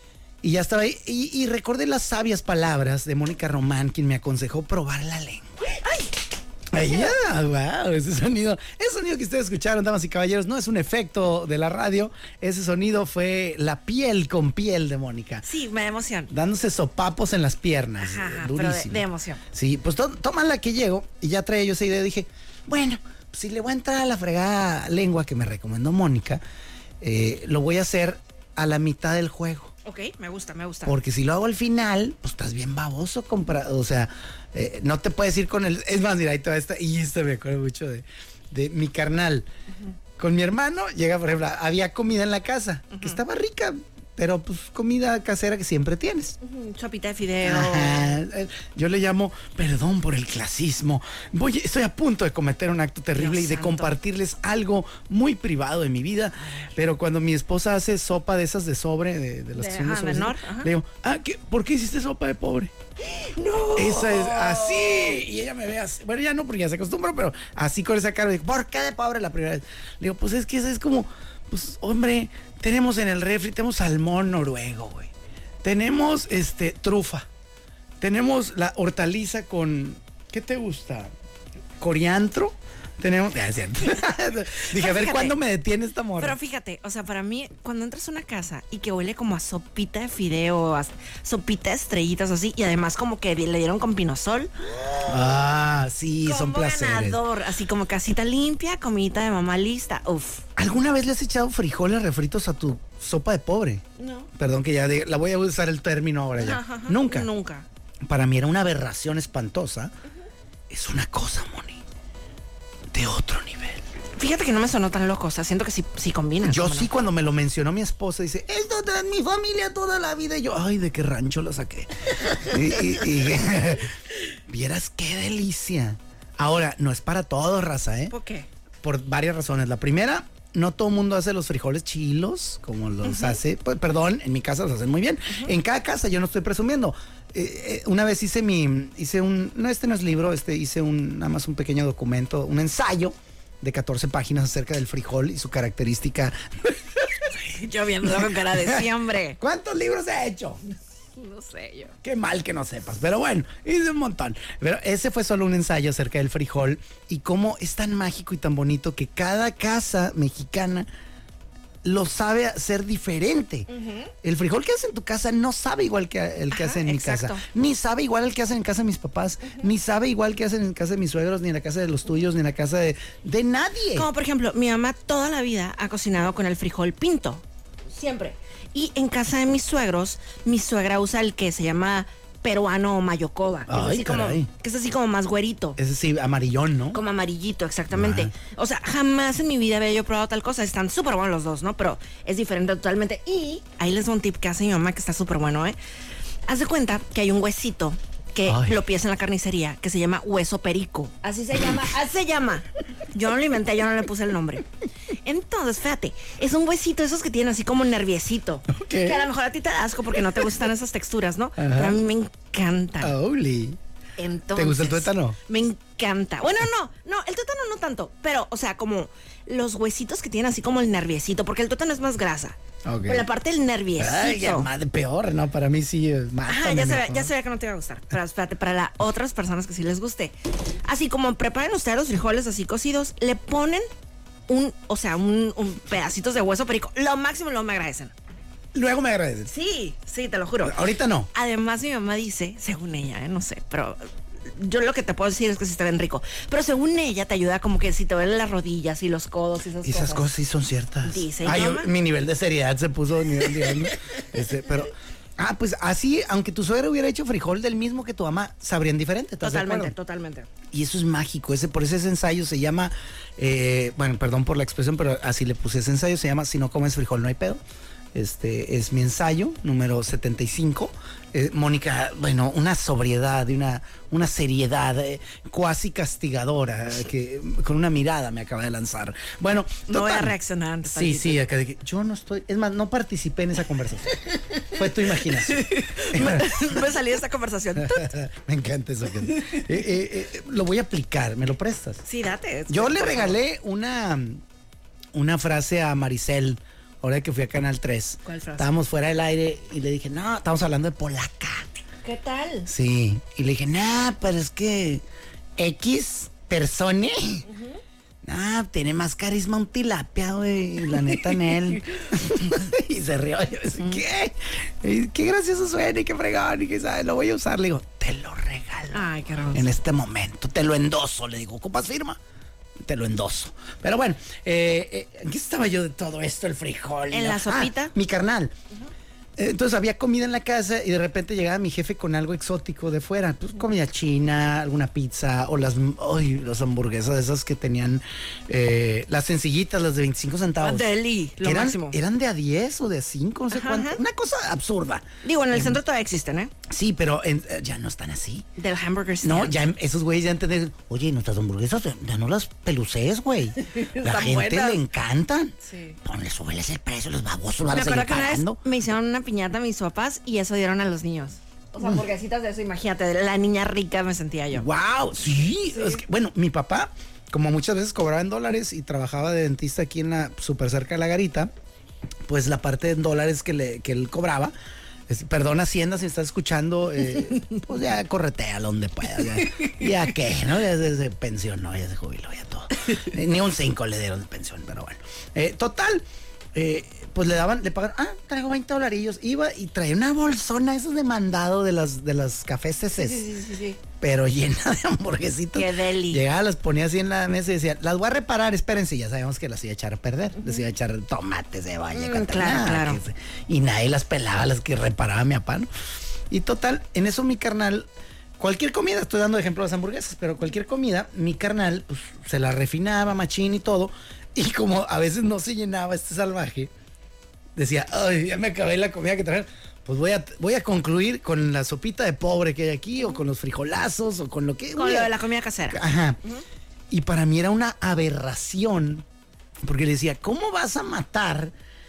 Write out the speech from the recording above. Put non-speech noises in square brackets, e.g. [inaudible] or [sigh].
Y ya estaba ahí. Y, y recordé las sabias palabras de Mónica Román, quien me aconsejó probar la lengua. ¡Ay! ya! ¡Wow! Ese sonido, ese sonido que ustedes escucharon, damas y caballeros, no es un efecto de la radio. Ese sonido fue la piel con piel de Mónica Sí, me da emoción. dándose sopapos en las piernas. Ajá, ajá, eh, pero de- durísimo. de emoción. Sí, pues to- toma la que llego y ya traía yo esa idea. Dije, bueno, si le voy a entrar a la fregada lengua que me recomendó Mónica, eh, lo voy a hacer a la mitad del juego. Ok, me gusta, me gusta. Porque si lo hago al final, pues estás bien baboso, comprado. O sea, eh, no te puedes ir con el. Es más, mira, ahí toda esta. Y esto me acuerdo mucho de, de mi carnal. Con mi hermano, llega, por ejemplo, había comida en la casa, que estaba rica, pero pues comida casera que siempre tienes. Ujú, Sopita de fideo. Ajá, eh, Yo le llamo perdón por el clasismo. Voy, estoy a punto de cometer un acto terrible Dios y de santo. compartirles algo muy privado de mi vida. Pero cuando mi esposa hace sopa de esas de sobre, de, de las De- que son de ajá, sobrecito, menor, ajá. le digo, ah, ¿qué- ¿por qué hiciste sopa de pobre? No. Esa es así. Y ella me ve así. Bueno, ya no, porque ya se acostumbra, pero así con esa cara. Digo, ¿por qué de pobre la primera vez? Le digo, pues es que esa es como, pues, hombre, tenemos en el refri, tenemos salmón noruego, güey. Tenemos este trufa. Tenemos la hortaliza con. ¿Qué te gusta? Coriantro. Tenemos. [laughs] Ya, [laughs] es cierto. Dije, a ver Fíjate. cuándo me detiene esta morra. Pero fíjate, o sea, para mí, cuando entras a una casa y que huele como a sopita de fideo, a sopita de estrellitas así, y además como que le dieron con pinosol, Ah, sí, son combo placeres. ganador, así como casita limpia, comidita de mamá lista, uf. ¿Alguna vez le has echado frijoles refritos a tu sopa de pobre? No. Perdón que ya diga- la voy a usar el término ahora ya. Ajá, ajá, Nunca. Nunca. Para mí era una aberración espantosa. Es una cosa, Moni. De otro nivel. Fíjate que no me sonó tan loco, o sea, siento que sí, sí combina. Yo Ah, ¿cómo no? sí, cuando me lo mencionó mi esposa, dice, esto está en mi familia toda la vida. Y yo, ay, de qué rancho lo saqué. y, y- y- [laughs] vieras qué delicia. Ahora, no es para todos, raza, ¿eh? ¿Por qué? [laughs] Por varias razones. La primera, no todo el mundo hace los frijoles chilos como los hace. Pues, perdón, en mi casa los hacen muy bien. En cada casa, yo no estoy presumiendo. Eh, eh, una vez hice mi. Hice un. No, este no es libro, este hice un, nada más un pequeño documento, un ensayo de 14 páginas acerca del frijol y su característica. Yo viéndolo con cara de siempre. ¿Cuántos libros he hecho? [laughs] No sé yo. Qué mal que no sepas, pero bueno, hice un montón. Pero ese fue solo un ensayo acerca del frijol y cómo es tan mágico y tan bonito que cada casa mexicana lo sabe hacer diferente. El frijol que hace en tu casa no sabe igual que el que Ajá, hace en mi exacto. casa. Ni sabe igual el que hacen en casa de mis papás, ni sabe igual que hacen en casa de mis suegros, ni en la casa de los tuyos, ni en la casa de, de nadie. Como por ejemplo, mi mamá toda la vida ha cocinado con el frijol pinto. Siempre. Y en casa de mis suegros, mi suegra usa el que se llama peruano o mayocoba. Que, es Ay, así como- caray. que es así como más güerito. Ese sí, amarillón, ¿no? Como amarillito, exactamente. O sea, jamás en mi vida había yo probado tal cosa. Están súper buenos los dos, ¿no? Pero es diferente totalmente. Y ahí les doy un tip que hace mi mamá que está súper bueno, ¿eh? Haz de cuenta que hay un huesito que Ay. lo pides en la carnicería que se llama hueso perico. Así se llama, así se llama. Yo no lo inventé, yo no le puse el nombre. Entonces, fíjate, es un huesito, esos que tienen así como nerviecito. Ok. Que a lo mejor a ti te da asco porque no te gustan esas texturas, ¿no? Ajá. Pero a mí me encantan. Auli. Entonces, gusta el tuétano? Me encanta. Bueno, no, no, el tuétano no tanto, pero, o sea, como los huesitos que tienen así como el nerviecito, porque el tuétano es más grasa. Ok. Pero la parte del nerviecito. Ay, ya, madre, peor, ¿no? Para mí sí, eh, es Ajá, mátame ya sabía, mejor. ya sabía que no te iba a gustar. Pero espérate, para las otras personas que sí les guste. Así como preparen ustedes los frijoles así cocidos, le ponen un, o sea, un, un pedacitos de hueso perico. Lo máximo, lo me agradecen. Luego me agradeces. Sí, sí, te lo juro. Ahorita no. Además, mi mamá dice, según ella, ¿eh? no sé, pero yo lo que te puedo decir es que sí te ven rico. Pero según ella, te ayuda como que si te duelen las rodillas y los codos y esas, Esas cosas sí son ciertas. Dice, Ay, Pues ¿no, yo- ma? mi nivel de seriedad se puso a nivel [laughs] de año. Este, pero. Ah, pues así, aunque tu suegra hubiera hecho frijol del mismo que tu mamá, sabrían diferente. ¿estás de Totalmente, acuerdo? totalmente. [laughs] Y eso es mágico. Ese, por ese ese ensayo se llama, eh, bueno, perdón por la expresión, pero así le puse ese ensayo, se llama Si no comes frijol no hay pedo. Este es mi ensayo número 75. Eh, Mónica, bueno, una sobriedad, y una, una seriedad eh, cuasi castigadora, eh, que eh, con una mirada me acaba de lanzar. Bueno, No voy a total. reaccionar antes, Sí, tantito. sí, acá de que yo no estoy, es más, no participé en esa conversación. Fue tu imaginación. [laughs] Voy a salir de esta conversación. Tut. me encanta eso. que- eh, eh, eh, lo voy a aplicar, ¿me lo prestas? Sí, date. Yo le regalé una, una frase a Maricel ahora que fui a Canal 3. ¿Cuál frase? Estábamos fuera del aire y le dije, no, estamos hablando de polaca. ¿Qué tal? Sí. Y le dije, nah, pero es que X persone. Ah, tiene más carisma un tilapia, güey. La neta en él. [laughs] [laughs] y se rió. Yo decía, ¿qué? Y, qué gracioso suena y qué fregón. Y que, ¿sabes? Lo voy a usar. Le digo, te lo regalo. Ay, qué hermoso. En este momento. Te lo endoso. Le digo, ¿copas firma? Te lo endoso. Pero bueno, eh, eh, ¿qué estaba yo de todo esto? El frijol. y ¿En la Ah, sopita? mi carnal. Eh, Entonces había comida en la casa y de repente llegaba mi jefe con algo exótico de fuera, pues comida china, alguna pizza o las, ay, las hamburguesas esas que tenían, eh, las sencillitas, las de 25 centavos. Ah, deli, lo Que eran, máximo. Eran de a 10 o de a 5, no sé Ajá, cuánto. ajá. Una cosa absurda. Digo, en el centro todavía existen, ¿eh? Sí, pero en- eh, ya no están así. Del hamburger No, stand. ya em- esos güeyes ya entendieron. Oye, ¿y nuestras hamburguesas ya ya no las pelucees, [laughs] güey. La Están gente buenas. le encantan. Sí. Ponle, súbeles el precio, los babosos van Me a seguir acuerdo que una vez pagando. me hicieron una piñata mis papás y eso dieron a los niños. O Mm. sea, hamburguesitas de eso, imagínate, de la niña rica me sentía yo. ¡Wow! Sí. es que, bueno, mi papá, como muchas veces cobraba en dólares y trabajaba de dentista aquí en la súper cerca de la garita, pues la parte en dólares que, le, que él cobraba. es- perdón, Hacienda, si estás escuchando, eh, pues ya corretea donde pueda. Ya, ya que, ¿no? Ya se, se pensionó, ya se jubiló, ya todo. Eh, Ni un 5 le dieron de pensión, pero bueno. Eh, total, eh, pues le daban, le pagaron, ah, traigo 20 dolarillos. Iba y traía una bolsona, esos de mandado de las, de las cafés CCs pero [laughs] llena de hamburguesitos. Qué deli. Llegaba, las ponía así en la mesa y decía, las voy a reparar, espérense. Ya sabíamos que las iba a echar a perder. Les iba a echar tomates, cebolla, Mm, contaminada, claro, claro. que se- Y nadie las pelaba, las que reparaba mi papá. ¿no? Y total, en eso mi carnal, cualquier comida, estoy dando ejemplo de las hamburguesas, pero cualquier comida, mi carnal pues, se la refinaba, machín y todo. Y como a veces no se llenaba este salvaje, decía, ay, ya me acabé la comida que trajeron. Pues voy a, voy a concluir con la sopita de pobre que hay aquí, o con los frijolazos, o con lo que. Con lo de la comida casera. Ajá. Y para mí era una aberración, porque le decía, ¿cómo vas a matar